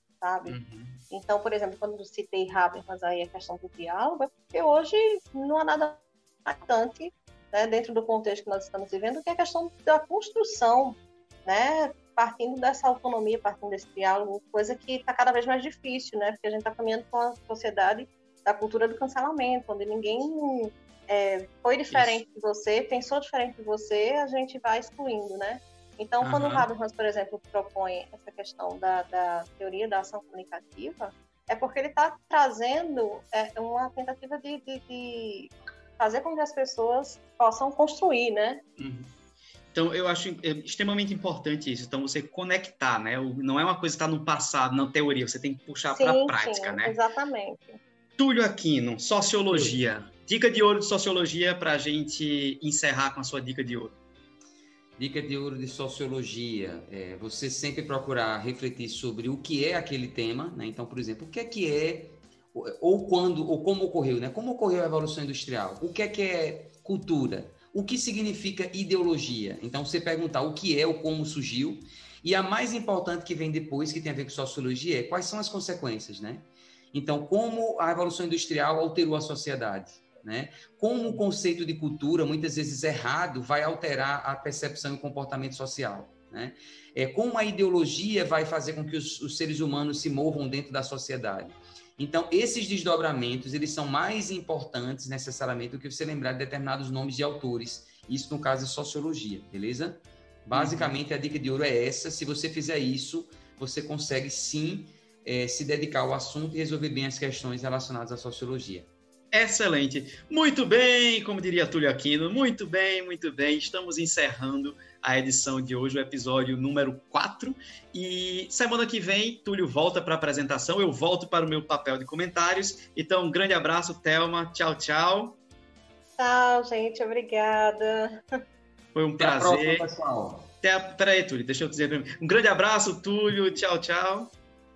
sabe? Uhum. Então, por exemplo, quando eu citei Habermas aí a questão do diálogo, é porque hoje não há nada bastante né, dentro do contexto que nós estamos vivendo, que é a questão da construção, né? Partindo dessa autonomia, partindo desse diálogo, coisa que está cada vez mais difícil, né? Porque a gente está caminhando com a sociedade da cultura do cancelamento, onde ninguém é, foi diferente Isso. de você, pensou diferente de você, a gente vai excluindo, né? Então, uhum. quando o Habermas, por exemplo, propõe essa questão da, da teoria da ação comunicativa, é porque ele está trazendo é, uma tentativa de, de, de, fazer com que as pessoas possam construir, né? Uhum. Então, eu acho extremamente importante isso. Então, você conectar, né? Não é uma coisa que está no passado, na teoria, você tem que puxar para a prática, sim, né? Exatamente. Túlio Aquino, Sociologia. Dica de ouro de Sociologia para a gente encerrar com a sua dica de ouro. Dica de ouro de Sociologia. É você sempre procurar refletir sobre o que é aquele tema, né? Então, por exemplo, o que é que é ou quando ou como ocorreu, né? Como ocorreu a evolução industrial? O que é que é cultura? O que significa ideologia? Então, você perguntar o que é ou como surgiu. E a mais importante que vem depois, que tem a ver com sociologia, é quais são as consequências, né? Então, como a Revolução Industrial alterou a sociedade? Né? Como o conceito de cultura, muitas vezes errado, vai alterar a percepção e o comportamento social? Né? É, como a ideologia vai fazer com que os, os seres humanos se movam dentro da sociedade? Então, esses desdobramentos, eles são mais importantes, necessariamente, do que você lembrar de determinados nomes de autores. Isso, no caso, é sociologia, beleza? Basicamente, uhum. a dica de ouro é essa. Se você fizer isso, você consegue, sim, é, se dedicar ao assunto e resolver bem as questões relacionadas à sociologia. Excelente. Muito bem, como diria Túlio Aquino, muito bem, muito bem. Estamos encerrando a edição de hoje, o episódio número 4. E semana que vem, Túlio volta para a apresentação, eu volto para o meu papel de comentários. Então, um grande abraço, Thelma. Tchau, tchau. Tchau, gente. Obrigada. Foi um Até prazer. A próxima, pessoal. Até a... Peraí, Túlio, deixa eu dizer. Um grande abraço, Túlio. Tchau, tchau.